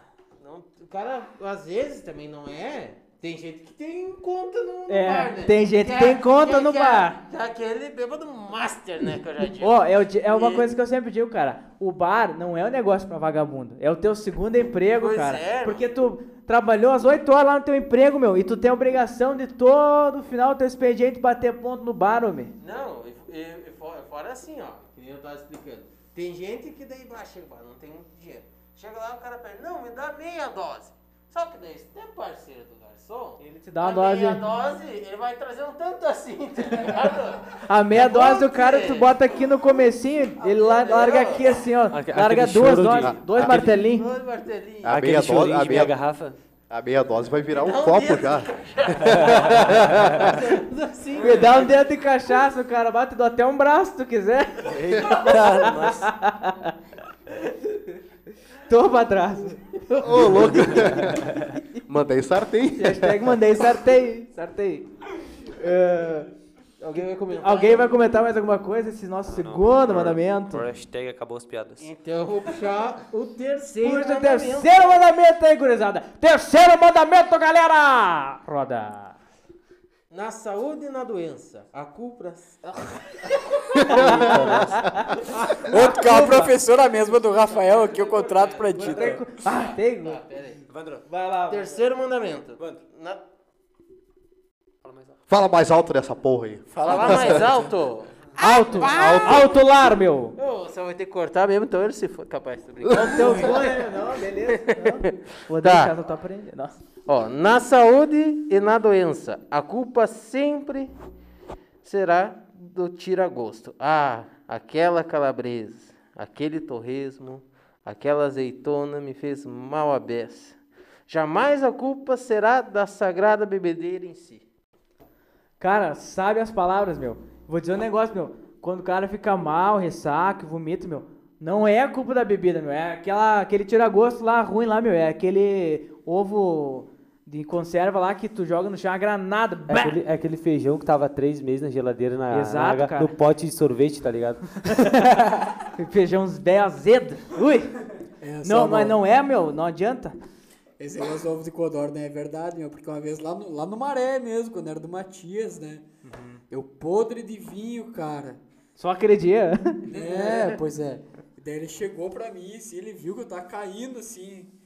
Não, o cara, às vezes, também não é. Tem gente que tem conta no, no É, bar, né? tem gente que tem conta no bar. É, aquele bêbado master, né, que eu já disse. Ó, é, o di- é uma E- coisa que eu sempre digo, cara. O bar não é um negócio pra vagabundo. É o teu segundo emprego, Pois cara. é, mano. porque tu trabalhou as 8 horas lá no teu emprego, meu. E tu tem a obrigação de todo final do teu expediente bater ponto no bar, homem. Não, e, e- e fora, fora assim, ó, que nem eu tava explicando. Tem gente que daí ah, chega, pá, não tem muito dinheiro. Chega lá, o cara pede, não, me dá meia dose. Só que daí, se tu é parceiro do garçom, Ele te dá uma a meia dose. dose, ele vai trazer um tanto assim, tá ligado? A meia É Ah, dose do bom, cara né? tu bota aqui no comecinho, ele la- entendeu? larga aqui assim, ó. Aque- larga aquele duas choro de- doses, dois aquele- martelinhos. Dois martelinhos. A Aquele meia dose, chorinho a de meia meia, garrafa. a meia dose vai virar um Dá um copo dedo. já. assim, Me dá um dedo de cachaça, cara. Bate, dou até um braço se tu quiser. Tô pra trás. Ô, louco! Mandei sartém. Hashtag mandei, sartei, sartei. É, Alguém vai comer. alguém vai comentar mais alguma coisa? Esse nosso segundo mandamento. Por hashtag acabou as piadas. Então eu vou puxar o terceiro. Por o é mandamento. terceiro mandamento aí, gurizada. Terceiro mandamento, galera! Roda. Na saúde e na doença. A culpa. é Outro que é uma professora mesma do Rafael aqui, eu contrato pra ti. tá? Ah, tem. Ah, pera aí. Vai lá. Terceiro mandamento. Na... Fala mais alto dessa porra aí. Falar mais alto. Alto, alto, alto lar, meu. Ô, você vai ter que cortar mesmo, então ele se for capaz de brincar. Teu sonho, um não, beleza. então. não. Vou Tá. deixar tu aprender. Não. Ó, na saúde e na doença, a culpa sempre será do tira-gosto. Ah, aquela calabresa, aquele torresmo, aquela azeitona me fez mal a beça. Jamais a culpa será da sagrada bebedeira em si. Cara, sabe as palavras, meu. Vou dizer um negócio, meu. Quando o cara fica mal, ressaca, vomita, meu. Não é a culpa da bebida, meu. É aquela, aquele tira-gosto lá ruim lá, meu. É aquele ovo de conserva lá que tu joga no chão, a granada. É aquele, é aquele feijão que tava três meses na geladeira, na, Exato, na- cara. no pote de sorvete, tá ligado? Feijão velho azedo. Ui! Não, mas não é, meu. Não adianta. Esse negócio do ovo de codorna é verdade, meu, porque uma vez lá no, lá no Maré mesmo, quando era do Matias, né? Uhum. Eu podre de vinho, cara. Só aquele dia. né? É, pois é. Daí ele chegou pra mim, assim, ele viu que eu tava caindo, assim.